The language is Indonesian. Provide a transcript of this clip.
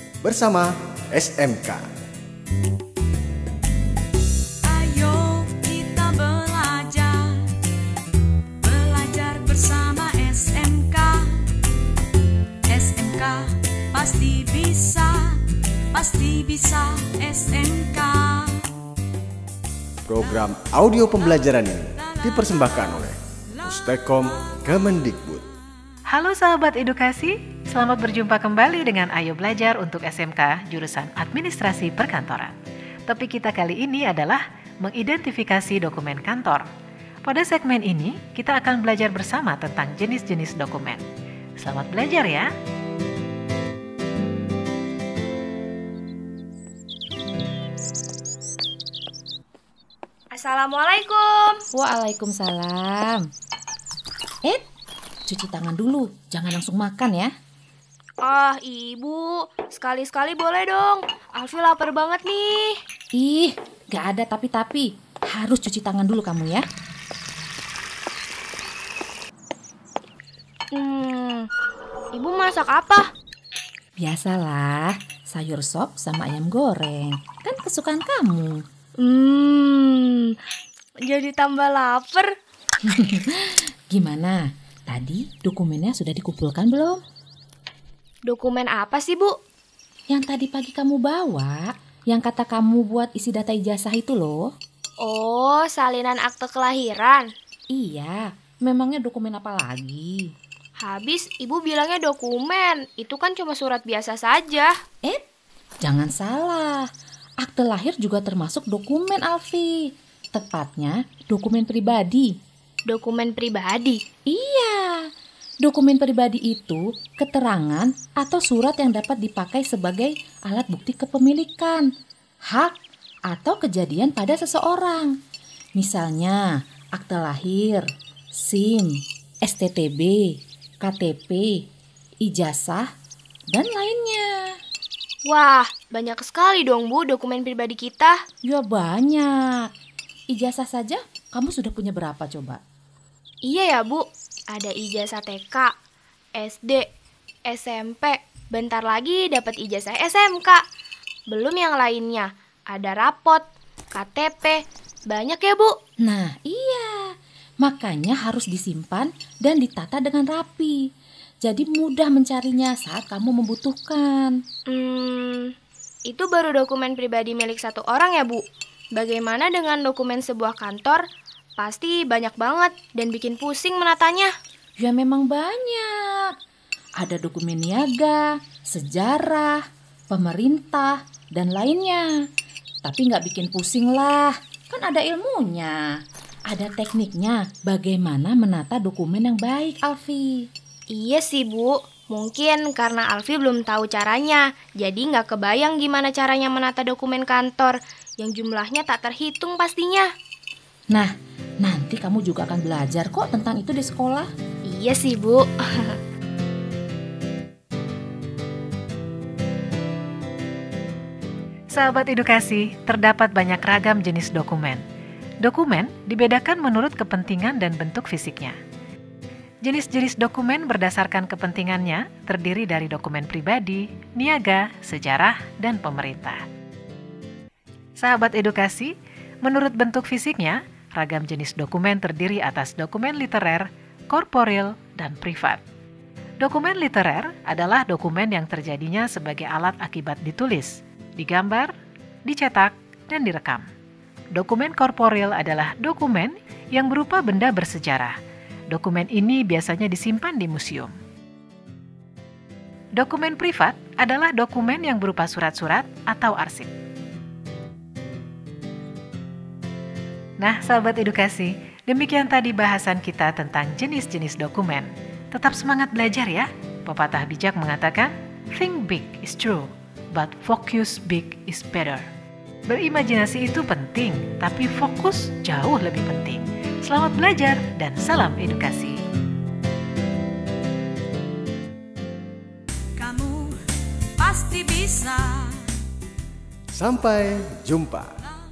bersama SMK. Ayo kita belajar Belajar bersama SMK SMK pasti bisa Pasti bisa SMK Program audio pembelajaran ini dipersembahkan oleh Pustekom Kemendikbud. Halo sahabat edukasi, selamat berjumpa kembali dengan Ayo Belajar untuk SMK jurusan Administrasi Perkantoran. Topik kita kali ini adalah mengidentifikasi dokumen kantor. Pada segmen ini, kita akan belajar bersama tentang jenis-jenis dokumen. Selamat belajar ya! Assalamualaikum. Waalaikumsalam. Eh, cuci tangan dulu. Jangan langsung makan ya. Ah, Ibu, sekali-sekali boleh dong. Alfi lapar banget nih. Ih, gak ada tapi-tapi. Harus cuci tangan dulu kamu ya. Hmm, Ibu masak apa? Biasalah, sayur sop sama ayam goreng. Kan kesukaan kamu. Hmm, jadi tambah lapar. Gimana? Tadi dokumennya sudah dikumpulkan belum? Dokumen apa sih, Bu? Yang tadi pagi kamu bawa, yang kata kamu buat isi data ijazah itu loh. Oh, salinan akte kelahiran. Iya, memangnya dokumen apa lagi? Habis Ibu bilangnya dokumen. Itu kan cuma surat biasa saja. Eh, jangan salah. Akte lahir juga termasuk dokumen, Alfi. Tepatnya dokumen pribadi. Dokumen pribadi. Iya, dokumen pribadi itu keterangan atau surat yang dapat dipakai sebagai alat bukti kepemilikan, hak, atau kejadian pada seseorang. Misalnya, akte lahir, SIM, STTB, KTP, ijazah, dan lainnya. Wah, banyak sekali dong, Bu, dokumen pribadi kita. Ya banyak. Ijazah saja kamu sudah punya berapa coba? Iya ya, Bu. Ada ijazah TK, SD, SMP. Bentar lagi dapat ijazah SMK. Belum yang lainnya. Ada rapot, KTP. Banyak ya, Bu. Nah, iya. Makanya harus disimpan dan ditata dengan rapi. Jadi mudah mencarinya saat kamu membutuhkan. Hmm, itu baru dokumen pribadi milik satu orang ya, Bu. Bagaimana dengan dokumen sebuah kantor? Pasti banyak banget dan bikin pusing menatanya. Ya memang banyak. Ada dokumen niaga, sejarah, pemerintah, dan lainnya. Tapi nggak bikin pusing lah, kan ada ilmunya. Ada tekniknya bagaimana menata dokumen yang baik, Alfi. Iya sih, Bu. Mungkin karena Alfi belum tahu caranya, jadi nggak kebayang gimana caranya menata dokumen kantor yang jumlahnya tak terhitung pastinya. Nah, nanti kamu juga akan belajar kok tentang itu di sekolah. Iya sih, Bu. Sahabat edukasi, terdapat banyak ragam jenis dokumen. Dokumen dibedakan menurut kepentingan dan bentuk fisiknya. Jenis-jenis dokumen berdasarkan kepentingannya terdiri dari dokumen pribadi, niaga, sejarah, dan pemerintah. Sahabat edukasi, menurut bentuk fisiknya, ragam jenis dokumen terdiri atas dokumen literer, korporil, dan privat. Dokumen literer adalah dokumen yang terjadinya sebagai alat akibat ditulis, digambar, dicetak, dan direkam. Dokumen korporil adalah dokumen yang berupa benda bersejarah. Dokumen ini biasanya disimpan di museum. Dokumen privat adalah dokumen yang berupa surat-surat atau arsip. Nah, sahabat edukasi, demikian tadi bahasan kita tentang jenis-jenis dokumen. Tetap semangat belajar ya. Pepatah bijak mengatakan, think big is true, but focus big is better. Berimajinasi itu penting, tapi fokus jauh lebih penting. Selamat belajar dan salam edukasi. Kamu pasti bisa Sampai jumpa.